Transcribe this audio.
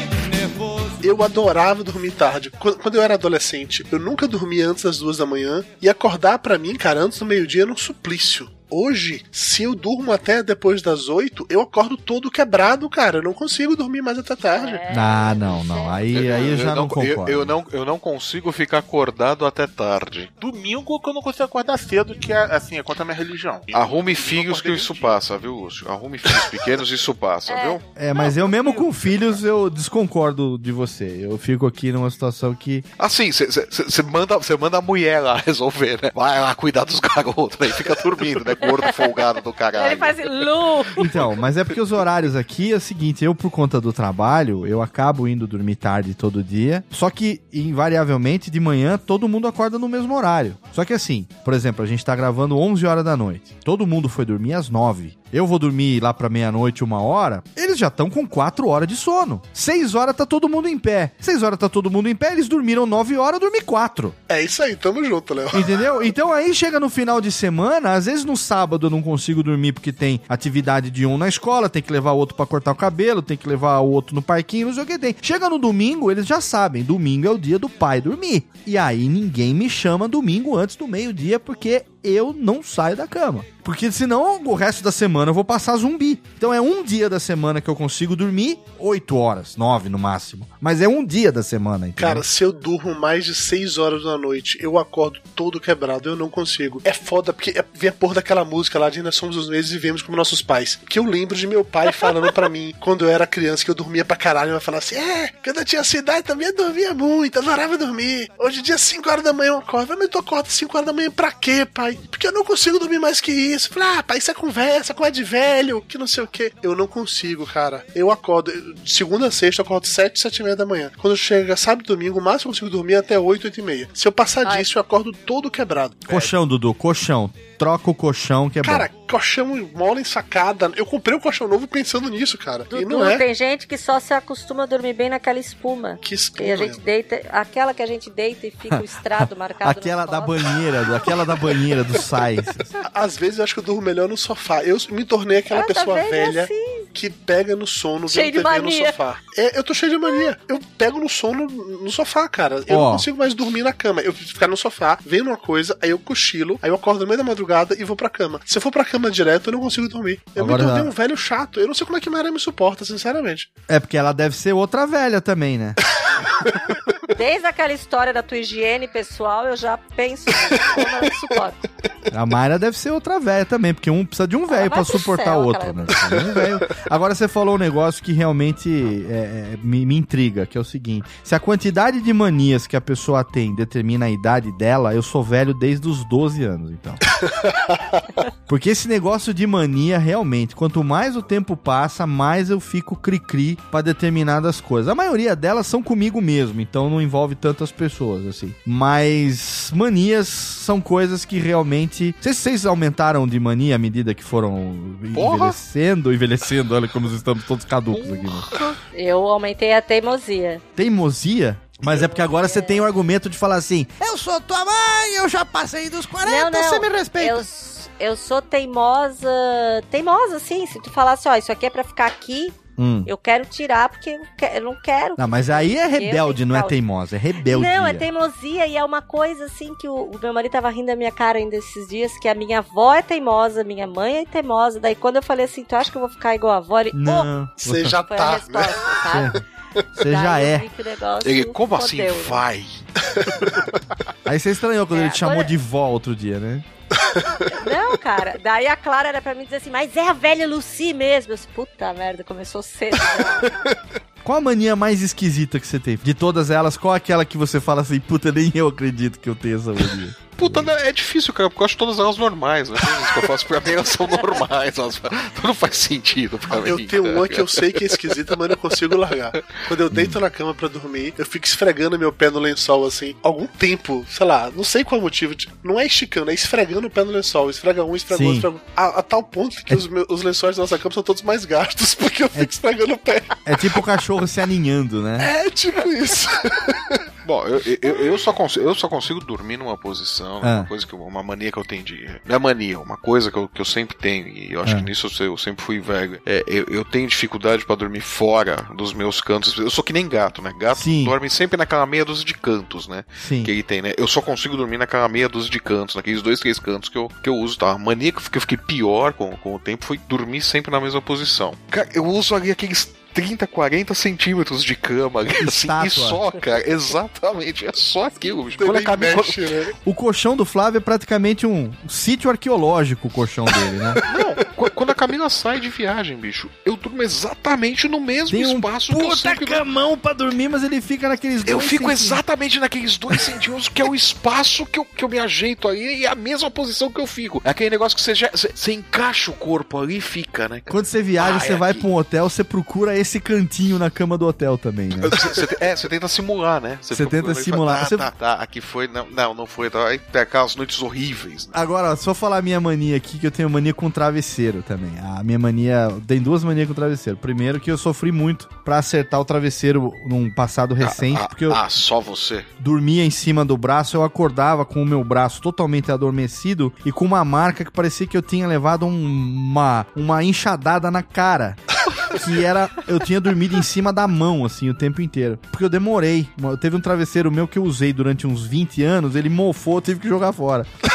nervoso. Eu adorava dormir tarde. Qu- Quando eu era adolescente, eu nunca dormia antes das duas da manhã. E acordar pra mim, cara, antes do meio-dia era um suplício. Hoje, se eu durmo até depois das oito, eu acordo todo quebrado, cara. Eu não consigo dormir mais até tarde. Ah, não, não. Aí, aí eu já não, eu, concordo. eu não, eu não consigo ficar acordado até tarde. Domingo que eu não consigo acordar cedo, que é assim, é contra a minha religião. Arrume filhos que isso passa, viu, Lúcio? Arrume filhos pequenos, isso passa, viu? É, mas eu mesmo com filhos, eu desconcordo de você. Eu fico aqui numa situação que. Assim, você manda, cê manda a mulher lá resolver, né? Vai lá cuidar dos garotos, aí fica dormindo, né? Gordo folgado do caralho. Ele faz assim, Lu! Então, mas é porque os horários aqui é o seguinte, eu por conta do trabalho, eu acabo indo dormir tarde todo dia, só que invariavelmente de manhã todo mundo acorda no mesmo horário. Só que assim, por exemplo, a gente tá gravando 11 horas da noite. Todo mundo foi dormir às 9. Eu vou dormir lá pra meia-noite, uma hora, eles já estão com 4 horas de sono. 6 horas tá todo mundo em pé. 6 horas tá todo mundo em pé, eles dormiram 9 horas, eu dormi 4. É isso aí, tamo junto, Léo. Entendeu? Então aí chega no final de semana, às vezes no sábado eu não consigo dormir porque tem atividade de um na escola, tem que levar o outro pra cortar o cabelo, tem que levar o outro no parquinho, não sei o que tem. Chega no domingo, eles já sabem, domingo é o dia do pai dormir. E aí ninguém me chama domingo antes do meio-dia porque eu não saio da cama. Porque senão o resto da semana eu vou passar zumbi. Então é um dia da semana que eu consigo dormir 8 horas, 9 no máximo. Mas é um dia da semana, entendeu? Cara, se eu durmo mais de 6 horas da noite, eu acordo todo quebrado, eu não consigo. É foda, porque é- vem a porra daquela música lá de Nós Somos os Meses e Vivemos como Nossos Pais. Que eu lembro de meu pai falando pra mim, quando eu era criança, que eu dormia pra caralho, vai falar assim: É, quando eu tinha essa idade também eu dormia muito, adorava dormir. Hoje em dia, 5 horas da manhã eu acordo. Mas tu acorda 5 horas da manhã pra quê, pai? Porque eu não consigo dormir mais que isso. Falei, ah, pai, isso é conversa, coisa de velho, que não sei o quê. Eu não consigo, cara. Eu acordo, segunda a sexta, eu acordo 7, 7 e meia da manhã. Quando chega sábado e domingo, o máximo que eu consigo dormir é até 8, 8 e meia. Se eu passar disso, eu acordo todo quebrado. Colchão, Dudu, colchão. Troca o colchão que é Cara, bom. colchão mola em sacada. Eu comprei um colchão novo pensando nisso, cara. e Dudu, não é. tem gente que só se acostuma a dormir bem naquela espuma. Que E a gente deita, aquela que a gente deita e fica o estrado marcado Aquela da banheira, aquela da banheira do sais. Às vezes eu acho que eu durmo melhor no sofá. Eu me tornei aquela pessoa velha Assim. que pega no sono Cheio vendo de TV no sofá. É, eu tô cheio de mania. Eu pego no sono no sofá, cara. Eu Ó. não consigo mais dormir na cama. Eu preciso ficar no sofá, vendo uma coisa, aí eu cochilo, aí eu acordo no meio da madrugada e vou pra cama. Se eu for pra cama direto, eu não consigo dormir. Eu Agora- me tornei um velho chato. Eu não sei como é que Maria me suporta, sinceramente. É porque ela deve ser outra velha também, né? Desde aquela história da tua higiene pessoal, eu já penso. Eu não suporto. A Mayra deve ser outra velha também, porque um precisa de um velho pro suportar o outro, né? Um. Agora você falou um negócio que realmente é, é, me, me intriga, que é o seguinte: se a quantidade de manias que a pessoa tem determina a idade dela, eu sou velho desde os 12 anos, então. Porque esse negócio de mania, realmente, quanto mais o tempo passa, mais eu fico cri-cri pra determinadas coisas. A maioria delas são comigo mesmo, então não envolve tantas pessoas, assim. Mas manias são coisas que realmente. Vocês, vocês aumentaram de mania à medida que foram Porra! envelhecendo, envelhecendo, olha como estamos todos caducos aqui. Né? Eu aumentei a teimosia. Teimosia? Mas é porque agora você tem o argumento de falar assim: Eu sou tua mãe, eu já passei dos 40, Não, não. você me respeita. Eu, eu sou teimosa. Teimosa, sim. Se tu falasse, ó, isso aqui é pra ficar aqui, Hum. eu quero tirar porque eu, que- eu não quero. Não, mas aí é rebelde, não é teimosa, é rebelde. Não, é teimosia e é uma coisa assim que o, o meu marido tava rindo da minha cara ainda esses dias, que a minha avó é teimosa, minha mãe é teimosa. Daí quando eu falei assim, tu acha que eu vou ficar igual a avó? Ele, Não. Você já foi a tá, resposta, né? sabe? Você já Daí é. Ele, como assim né? vai? Aí você estranhou quando É, ele te chamou agora- de vó outro dia, né? Não, cara. Daí a Clara era pra mim dizer assim, mas é a velha Lucy mesmo. Eu disse, puta merda, começou cedo. Qual a mania mais esquisita que você teve? De todas elas, qual aquela que você fala assim, puta, nem eu acredito que eu tenho essa mania? Puta, né, é difícil, cara, porque eu acho todas elas normais, né? As que eu faço pra mim, elas são normais. Elas... Não faz sentido pra mim. Eu tenho cara. uma que eu sei que é esquisita, mas não consigo largar. Quando eu deito na cama pra dormir, eu fico esfregando meu pé no lençol assim, algum tempo, sei lá, não sei qual motivo. tipo, Não é esticando, é esfregando o pé no lençol. Esfrega um, esfrega Sim. outro, esfrega. A, a tal ponto que os, meus- os lençóis da nossa cama são todos mais gastos, porque eu fico esfregando o pé. É tipo o cachorro se aninhando, né? É tipo isso. Bom, eu, eu, eu só consigo, eu só consigo dormir numa posição, Ah. uma coisa que eu- uma mania que eu tenho de. Não é mania, uma coisa que eu, que eu sempre tenho, e eu acho Ah. que nisso eu, eu sempre fui velho. É, eu, eu tenho dificuldade pra dormir fora dos meus cantos. Eu sou que nem gato, né? Gato Sim. dorme sempre naquela meia dúzia de cantos, né? Sim. Que ele tem, né? Eu só consigo dormir naquela meia dúzia de cantos, naqueles dois, três cantos que eu, que eu uso, tá? A mania que eu fiquei pior com, com o tempo foi dormir sempre na mesma posição. Cara, eu uso ali aqueles 30, 40 centímetros de cama, ali, assim, e só, cara. Exatamente, é só aquilo, bicho. Ele Quando a caminho, mexe, né? O colchão do Flávio é praticamente um sítio arqueológico, o colchão dele, né? Não, qu- quando a Camila sai de viagem, bicho, eu durmo exatamente no mesmo Tem um espaço que eu puta sempre camão pra dormir, mas ele fica naqueles Eu dois fico centímetros. exatamente naqueles dois centímetros que é o espaço que eu, que eu me ajeito ali e é a mesma posição que eu fico. É aquele negócio que você, já, você, você encaixa o corpo ali e fica, né? cara? Quando você viaja, Ah, você é vai aqui. pra um hotel, você procura esse cantinho na cama do hotel também, né? Você, você- é, você tenta simular, né? Você tenta simular. Fala, Você- tá, tá, tá, aqui foi. Não, não, não foi. Tá, aí tem aquelas noites horríveis. Né? Agora, só falar a minha mania aqui, que eu tenho mania com travesseiro também. A minha mania. Tem duas manias com travesseiro. Primeiro, que eu sofri muito pra acertar o travesseiro num passado recente, ah, porque eu ah, só você. dormia em cima do braço, eu acordava com o meu braço totalmente adormecido e com uma marca que parecia que eu tinha levado um- uma, uma enxadada na cara. Que era. Eu tinha dormido em cima da mão, assim, o tempo inteiro. Porque eu demorei. Eu Teve um travesseiro meu que eu usei durante uns 20 anos, ele mofou, eu tive que jogar fora.